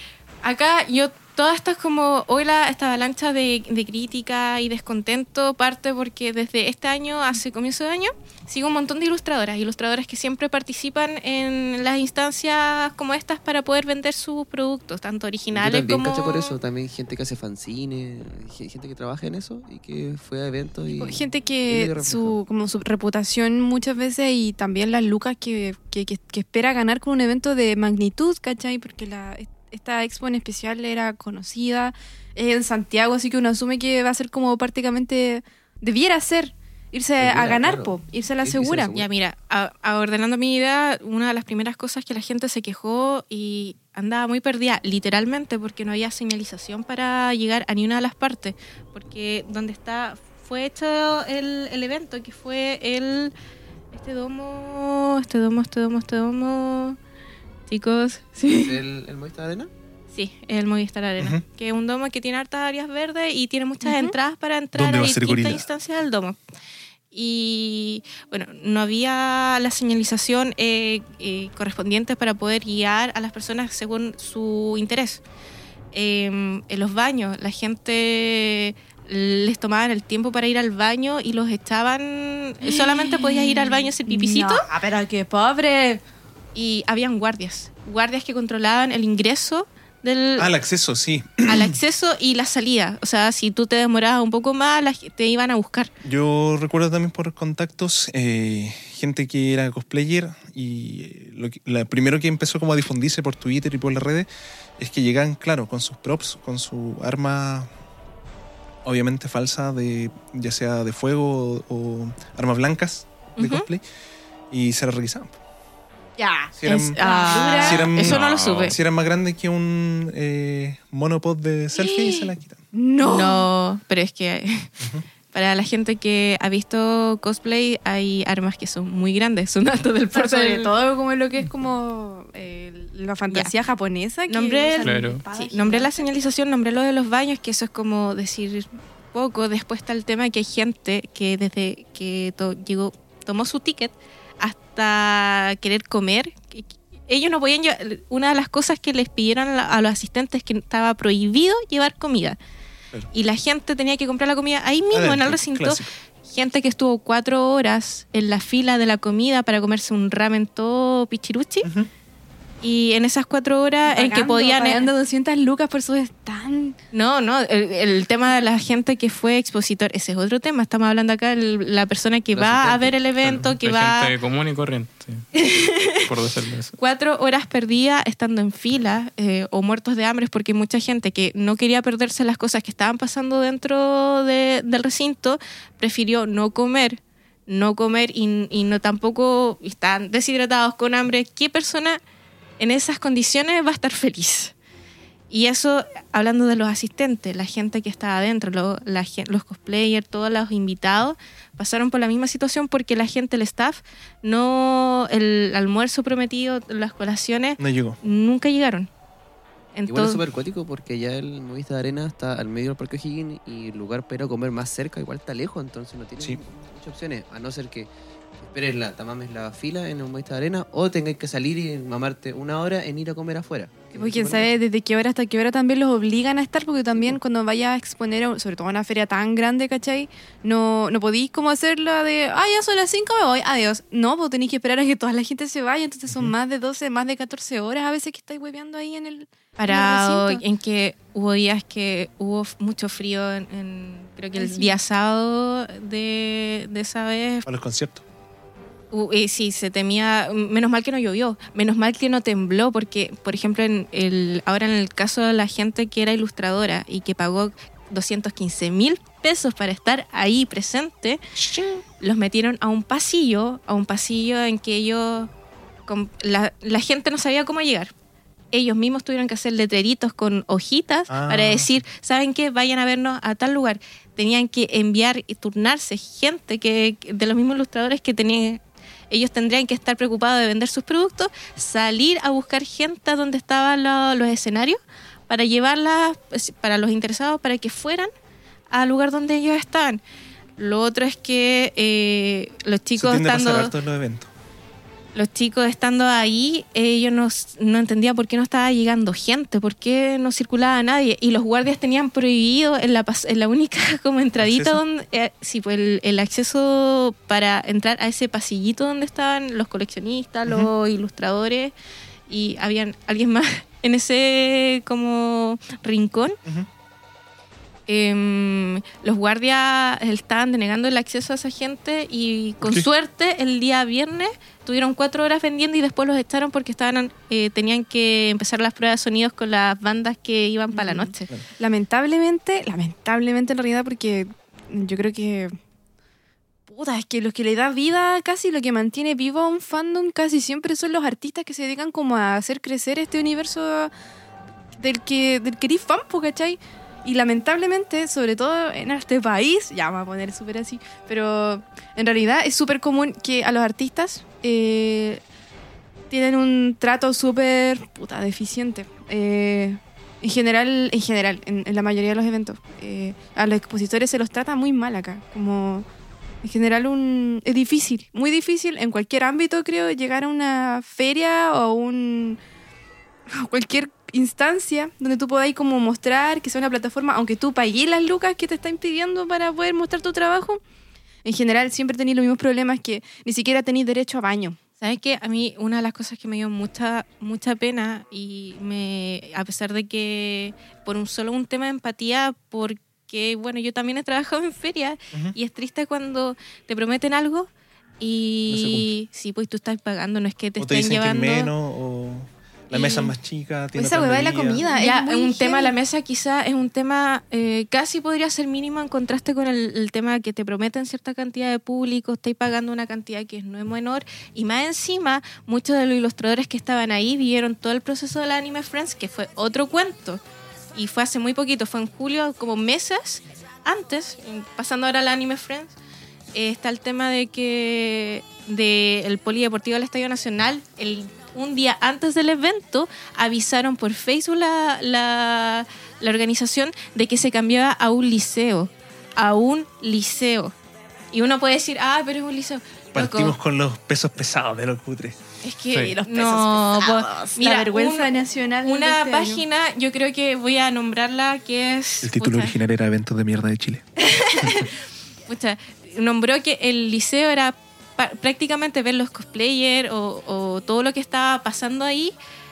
acá yo, toda esta es como, hoy la, esta avalancha de, de crítica y descontento parte porque desde este año, hace comienzo de año, sigo un montón de ilustradoras, ilustradoras que siempre participan en las instancias como estas para poder vender sus productos, tanto Yo originales también como... por eso, también gente que hace fanzines, ge- gente que trabaja en eso y que fue a eventos y... Gente y que medio su, como su reputación muchas veces y también las lucas que, que, que- que espera ganar con un evento de magnitud, ¿cachai? Porque la, esta expo en especial era conocida es en Santiago, así que uno asume que va a ser como prácticamente, debiera ser, irse a ganar, claro. po, irse a la segura. segura. Ya, mira, a- a- ordenando mi idea, una de las primeras cosas que la gente se quejó y andaba muy perdida, literalmente, porque no había señalización para llegar a ni una de las partes. Porque donde está, fue hecho el, el evento, que fue el. Este domo, este domo, este domo, este domo. Chicos, sí. ¿El, el Movistar Arena? Sí, el Movistar Arena. Ujú. Que es un domo que tiene hartas áreas verdes y tiene muchas Ujú. entradas para entrar ¿Dónde a va a distintas instancias del domo. Y bueno, no había la señalización eh, eh, correspondiente para poder guiar a las personas según su interés. Eh, en los baños, la gente les tomaban el tiempo para ir al baño y los echaban. Solamente podías ir al baño a hacer pipicito No, pero qué pobre. Y habían guardias. Guardias que controlaban el ingreso del, el acceso, sí. al acceso y la salida. O sea, si tú te demorabas un poco más, te iban a buscar. Yo recuerdo también por contactos eh, gente que era cosplayer y eh, lo que- la primero que empezó como a difundirse por Twitter y por las redes es que llegan, claro, con sus props, con su arma obviamente falsa de ya sea de fuego o, o armas blancas de Ujú. cosplay y se las requisaban. Ya. Si eran, Es- ah, si eran- eso no, lo supe. si eran más grandes que un eh, monopod de selfie se las quitan. No. No, pero es que para la gente que ha visto cosplay hay armas que son muy grandes, son altas del Por porte sobre todo como lo que es como eh, la fantasía japonesa. Que Nombré- usan Claro. espadas Sí, nombré la señalización, nombré lo de los baños, que eso es como decir poco. Después está el tema que hay gente que desde que to- llegó, tomó su ticket hasta querer comer. Ellos no podían llevar, una de las cosas que les pidieron a, los asistentes es que estaba prohibido llevar comida. Y la gente tenía que comprar la comida ahí mismo en el recinto. clásico. Gente que estuvo cuatro horas en la fila de la comida para comerse un ramen todo pichiruchi. Y en esas cuatro horas en que podían... Pagando 200 lucas por su stand. No, no, el, el tema de la gente que fue expositor, ese es otro tema. Estamos hablando acá de la persona que va a ver el evento, Claro, que va gente común y corriente. por decirlo eso. cuatro horas perdidas estando en fila eh, o muertos de hambre porque mucha gente que no quería perderse las cosas que estaban pasando dentro de- del recinto prefirió no comer, no comer y, y no tampoco están deshidratados con hambre. ¿Qué persona en esas condiciones va a estar feliz? Y eso, hablando de los asistentes, la gente que estaba adentro, lo- la los cosplayers, todos los invitados, pasaron por la misma situación porque la gente, el staff, no, el almuerzo prometido, las colaciones, No llegó. nunca llegaron. Igual es súper cuático porque ya el Movista de Arena está al medio del Parque O'Higgins y el lugar para comer más cerca igual está lejos, entonces no tiene Sí. Muchas opciones, a no ser que esperes la, te mames la fila en el Movista de Arena o tengas que salir y mamarte una hora en ir a comer afuera. Pues es quién sabe desde qué hora hasta qué hora también los obligan a estar, porque también cuando vayas a exponer, a- sobre todo a una feria tan grande, ¿cachai? No, no podéis como hacerla de, ah, ya son las 5, me voy, adiós. No, pues tenéis que esperar a que toda la gente se vaya, entonces son más de 12, más de 14 horas a veces que estáis hueveando ahí en el... parado, en que hubo días que hubo mucho frío, en, en- creo que el sí. día sábado de, de esa vez, A los conciertos. Uh, y sí, se temía, menos mal que no llovió, menos mal que no tembló, porque, por ejemplo, en el, ahora en el caso de la gente que era ilustradora y que pagó 215 mil pesos para estar ahí presente, los metieron a un pasillo, a un pasillo en que ellos, con- la, la gente no sabía cómo llegar. Ellos mismos tuvieron que hacer letreritos con hojitas Ah. para decir, ¿saben qué? Vayan a vernos a tal lugar. Tenían que enviar y turnarse gente que, de los mismos ilustradores que tenían ellos tendrían que estar preocupados de vender sus productos, salir a buscar gente a donde estaban lo- los escenarios para llevarlas pues, para los interesados para que fueran al lugar donde ellos estaban. Lo otro es que eh, los chicos estando los eventos. Los chicos estando ahí, ellos no, no entendían por qué no estaba llegando gente, por qué no circulaba nadie. Y los guardias tenían prohibido en la, en la única como entradita ¿Acceso? donde... eh, sí, pues el, el acceso para entrar a ese pasillito donde estaban los coleccionistas, los ilustradores y habían alguien más en ese como rincón. Em, los guardias estaban denegando el acceso a esa gente y con qué? suerte el día viernes tuvieron cuatro horas vendiendo y después los echaron porque estaban eh, tenían que empezar las pruebas de sonidos con las bandas que iban para la noche. Lamentablemente, lamentablemente en realidad, porque yo creo que. Puta, es que lo que le da vida, casi lo que mantiene vivo a un fandom, casi siempre son los artistas que se dedican como a hacer crecer este universo del que, del que eres fan, ¿cachai? Y lamentablemente, sobre todo en este país, ya vamos a poner súper así, pero en realidad es súper común que a los artistas eh, tienen un trato súper puta deficiente. Eh, en general, en general, en, la mayoría de los eventos. Eh, a los expositores se los trata muy mal acá. Como en general un, es difícil, muy difícil en cualquier ámbito, creo, llegar a una feria o un cualquier instancia donde tú podáis como mostrar que sea una plataforma, aunque tú pagues las lucas que te está impidiendo para poder mostrar tu trabajo. En general siempre tenéis los mismos problemas que ni siquiera tenéis derecho a baño. ¿Sabes qué? A mí una de las cosas que me dio mucha mucha pena y me a pesar de que por un solo un tema de empatía porque bueno, yo también he trabajado en feria Ujú. y es triste cuando te prometen algo y sí, pues tú estás pagando, no es que te o te estén dicen llevando que es menos, o la Y- mesa es más chica. tiene Esa de la comida. es ya, un tema la mesa quizá es un tema eh, casi podría ser mínimo en contraste con el, el tema que te prometen cierta cantidad de público, estáis pagando una cantidad que no es menor y más encima muchos de los ilustradores que estaban ahí vieron todo el proceso de la Anime Friends que fue otro cuento y fue hace muy poquito, fue en julio como meses antes, pasando ahora a la Anime Friends eh, está el tema de que de el polideportivo del Estadio Nacional el un día antes del evento avisaron por Facebook la, la, la organización de que se cambiaba a un liceo a un liceo y uno puede decir ah pero es un liceo Loco, Partimos con los pesos pesados de los cutres. es que Sí. Los pesos no pesados, po- mira la vergüenza un- nacional. una este año. página yo creo que voy a nombrarla que es El título pucha, original era Eventos de Mierda de Chile. pucha, nombró que el liceo era prácticamente ver los cosplayers o, o todo lo que estaba pasando ahí